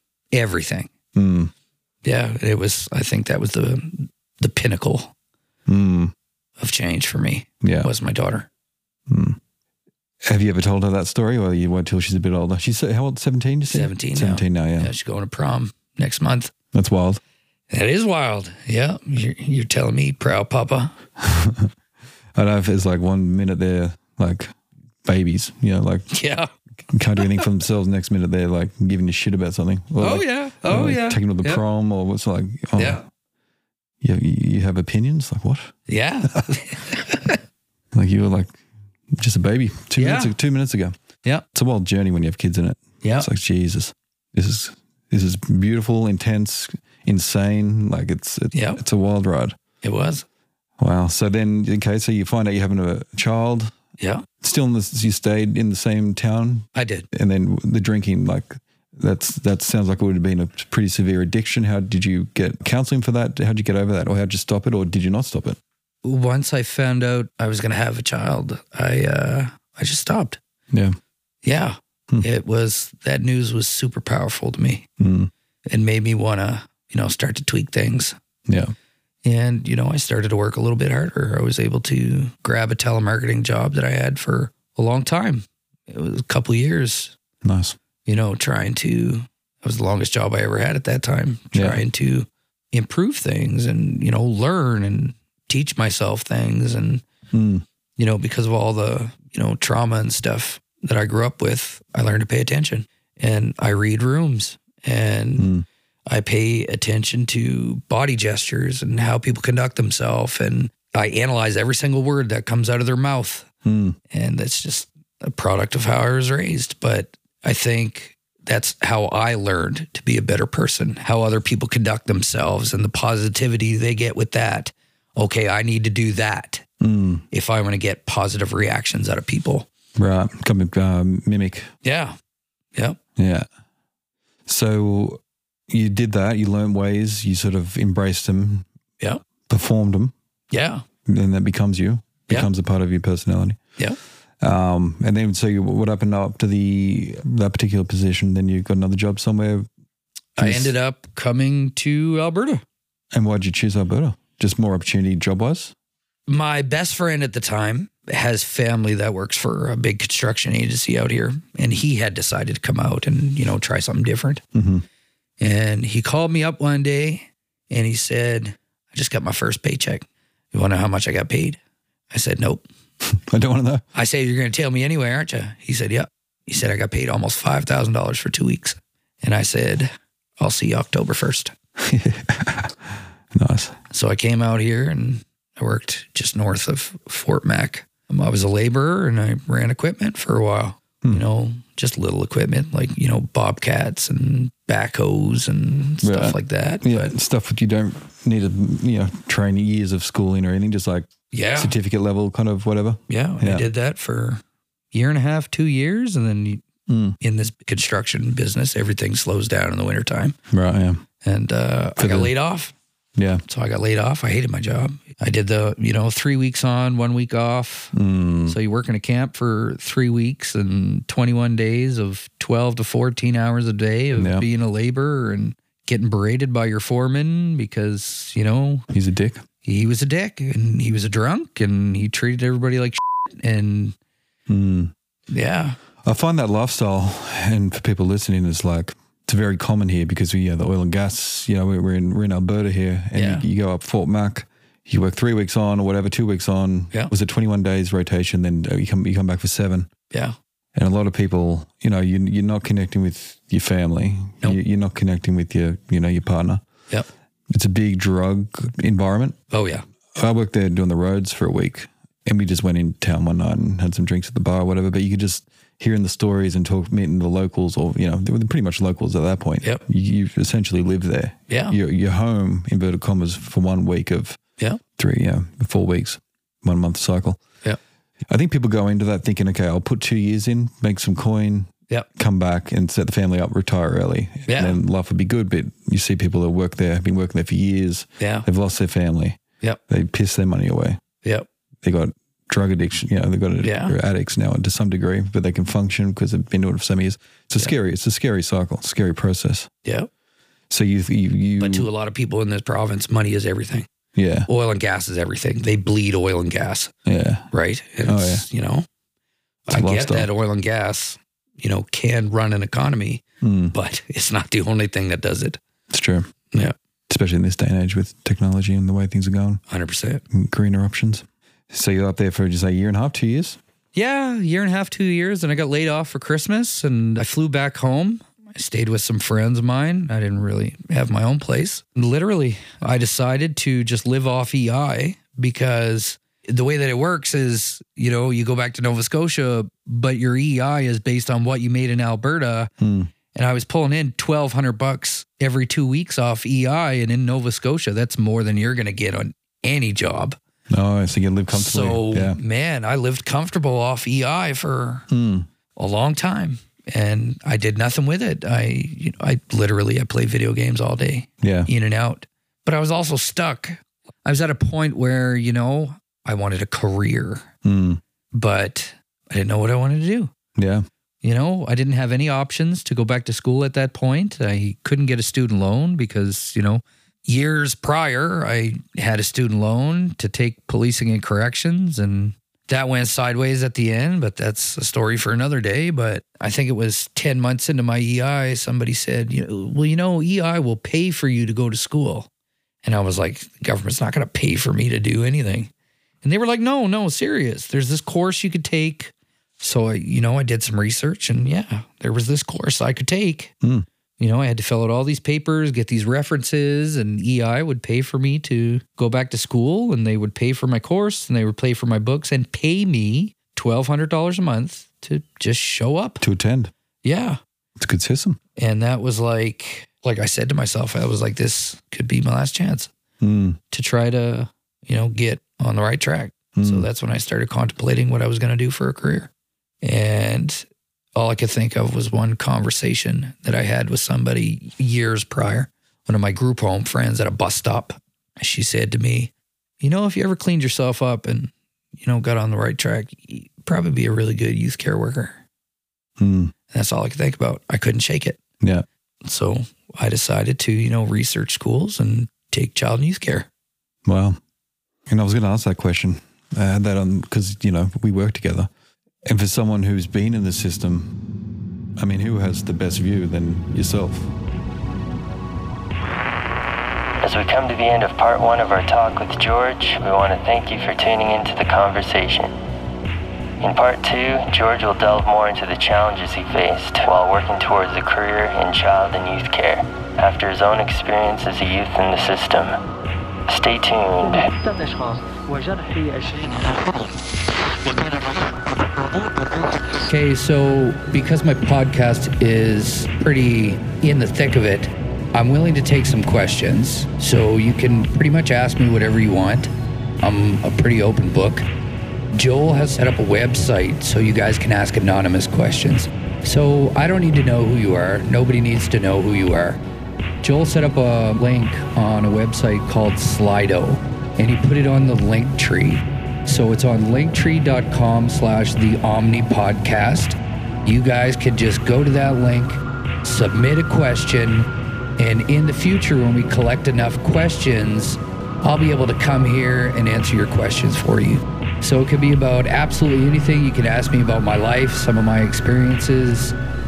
everything. Mm. Yeah, it was. I think that was the the pinnacle Mm. of change for me Yeah. was my daughter. Mm. Have you ever told her that story, or you wait till she's a bit older? She's how old? Seventeen? You said? 17 now. Seventeen now. yeah. Yeah, she's going to prom next month. That's wild. That is wild. Yeah, you're, you're telling me, proud papa. I don't know if it's like one minute they're like babies, you know, like Yeah. can't do anything for themselves. Next minute they're like giving a shit about something. Or, oh like, yeah. you know, Oh like, yeah. Taking them to the Yep. prom, or what's like? Oh, Yeah. You, you have opinions? Like what? Yeah. Like you were like just a baby two Yeah. minutes two minutes ago. Yep. It's a wild journey when you have kids in it. yeah. It's like Jesus, this is this is beautiful, intense, insane. Like it's it's, Yeah. it's a wild ride. It was. Wow. So then, okay, so you find out you're having a child. Yeah. Still, in this, you stayed in the same town, I did. and then the drinking, like that's that sounds like it would have been a pretty severe addiction. How did you get counseling for that? How would you get over that, or how would you stop it, or did you not stop it? Once I found out I was going to have a child, I uh, I just stopped. Yeah. Yeah. Hmm. It was that news was super powerful to me Mm, and made me want to you know start to tweak things. yeah. And, you know, I started to work a little bit harder. I was able to grab a telemarketing job that I had for a long time. It was a couple years, Nice. you know, trying to, that was the longest job I ever had at that time, Yeah. trying to improve things and, you know, learn and teach myself things. And, Mm, you know, because of all the, you know, trauma and stuff that I grew up with, I learned to pay attention and I read rooms and, mm, I pay attention to body gestures and how people conduct themselves. And I analyze every single word that comes out of their mouth. mm, And that's just a product of how I was raised. But I think that's how I learned to be a better person, how other people conduct themselves and the positivity they get with that. Okay, I need to do that mm. if I want to get positive reactions out of people. Right. Come uh, mimic. Yeah. Yep. Yeah. So you did that. You learned ways. You sort of embraced them. Yeah. Performed them. Yeah. then that becomes you, Yeah. becomes a part of your personality. Yeah. Um, and then so you, what happened up to the that particular position? Then you got another job somewhere. I ended up coming to Alberta. And why'd you choose Alberta? Just more opportunity job wise. my best friend at the time has family that works for a big construction agency out here and he had decided to come out and you know try something different Mm-hmm. and he called me up one day and he said i just got my first paycheck you want to know how much i got paid i said nope I don't want to know. i said you're going to tell me anyway aren't you he said yep he said i got paid almost $5000 for two weeks and i said i'll see you october 1st Nice. So I came out here and I worked just north of Fort Mac. Um, I was a laborer and I ran equipment for a while. Hmm. You know, just little equipment like you know bobcats and backhoes and stuff Right. like that. Yeah. But stuff that you don't need to you know train years of schooling or anything. Just like yeah, certificate level kind of whatever. yeah, Yeah. I did that for a year and a half, two years, and then you- Mm. in this construction business, everything slows down in the wintertime. Right. Yeah. and uh, I For got the- laid off. Yeah. So I got laid off. I hated my job. I did the, you know, three weeks on, one week off. Mm. So you work in a camp for three weeks and 21 days of 12 to 14 hours a day of Yeah. being a laborer and getting berated by your foreman because, you know, He's a dick. he was a dick and he was a drunk and he treated everybody like shit. And Mm. yeah, I find that lifestyle, and for people listening, it's like it's very common here because we yeah, the oil and gas. You know, we- we're in we're in Alberta here, and Yeah. you, you go up Fort Mac, you work three weeks on or whatever, two weeks on. Yeah. was it twenty one days rotation? Then uh, you come you come back for seven. yeah, And a lot of people, you know, you, you're not connecting with your family. Nope. You, you're not connecting with your you know your partner. Yep. it's a big drug environment. oh yeah, I worked there doing the roads for a week, and we just went in town one night and had some drinks at the bar, or whatever. But you could just hearing the stories and talk, meeting the locals, or you know, they were pretty much locals at that point. Yep. Oh. You, you essentially live there. yeah, Your your home inverted commas for one week of yeah, three, yeah, four weeks, one month cycle. Yep. I think people go into that thinking, okay, I'll put two years in, make some coin, Yep. come back and set the family up, retire early, Yeah. and then life would be good. But you see people that work there, have been working there for years, yeah, they've lost their family, Yep. they piss their money away yeah, they got drug addiction. You know, they've got Yeah. they're addicts now to some degree, but they can function because they've been doing it for some years. It's a Yeah. scary, it's a scary cycle, scary process. yeah. So you, you, you But to a lot of people in this province, money is everything. yeah, Oil and gas is everything. They bleed oil and gas. yeah, right? And Oh, it's, you know, It's a I get lifestyle. that oil and gas, you know, can run an economy, mm, but it's not the only thing that does it. it's true. Yeah. especially in this day and age with technology and the way things are going, 100%. and greener options. So you're up there for just a year and a half, two years. Yeah, year and a half, two years. And I got laid off for Christmas and I flew back home. I stayed with some friends of mine. I didn't really have my own place. Literally, I decided to just live off EI because the way that it works is, you know, you go back to Nova Scotia, but your EI is based on what you made in Alberta. Mm, and I was pulling in twelve hundred bucks every two weeks off EI, and in Nova Scotia, that's more than you're going to get on any job. Oh, so you live comfortably. So yeah. man, I lived comfortable off EI for Mm, a long time, and I did nothing with it. I, you know, I literally I played video games all day, yeah. in and out. But I was also stuck. I was at a point where you know I wanted a career, Mm, but I didn't know what I wanted to do. yeah. You know, I didn't have any options to go back to school at that point. I couldn't get a student loan because, you know, years prior, I had a student loan to take policing and corrections, and that went sideways at the end, but that's a story for another day. But I think it was 10 months into my EI, somebody said, you know, well, you know, EI will pay for you to go to school. And I was like, the government's not going to pay for me to do anything. And they were like, no, no, serious. There's this course you could take so I, you know, I did some research and yeah, there was this course I could take. Hmm. You know, I had to fill out all these papers, get these references, and EI would pay for me to go back to school and they would pay for my course and they would pay for my books and pay me $1,200 a month to just show up. To attend, Yeah. it's a good system. And that was like, like I said to myself, I was like, this could be my last chance Mm, to try to, you know, get on the right track. mm, So that's when I started contemplating what I was going to do for a career. And all I could think of was one conversation that I had with somebody years prior, one of my group home friends at a bus stop. She said to me, You know, if you ever cleaned yourself up and, you know, got on the right track, you'd probably be a really good youth care worker. mm, And that's all I could think about. I couldn't shake it. Yeah. So I decided to, you know, research schools and take child and youth care. Wow. And I was going to ask that question. I had that on because, you know, we work together. And for someone who's been in the system, I mean, who has the best view than yourself? As we come to the end of part one of our talk with George, we want to thank you for tuning into the conversation. In part two, George will delve more into the challenges he faced while working towards a career in child and youth care after his own experience as a youth in the system. Stay tuned. ثلاث أشخاص وجرحي 20 Okay, so because my podcast is pretty in the thick of it, I'm willing to take some questions. So you can pretty much ask me whatever you want. I'm a pretty open book. Joel has set up a website so you guys can ask anonymous questions. So I don't need to know who you are. Nobody needs to know who you are. Joel set up a link on a website called Slido, and he put it on the link tree. So it's on linktree.com slash the Omni Podcast. You guys could just go to that link, submit a question, and in the future, when we collect enough questions, I'll be able to come here and answer your questions for you. So it could be about absolutely anything. You can ask me about my life, some of my experiences,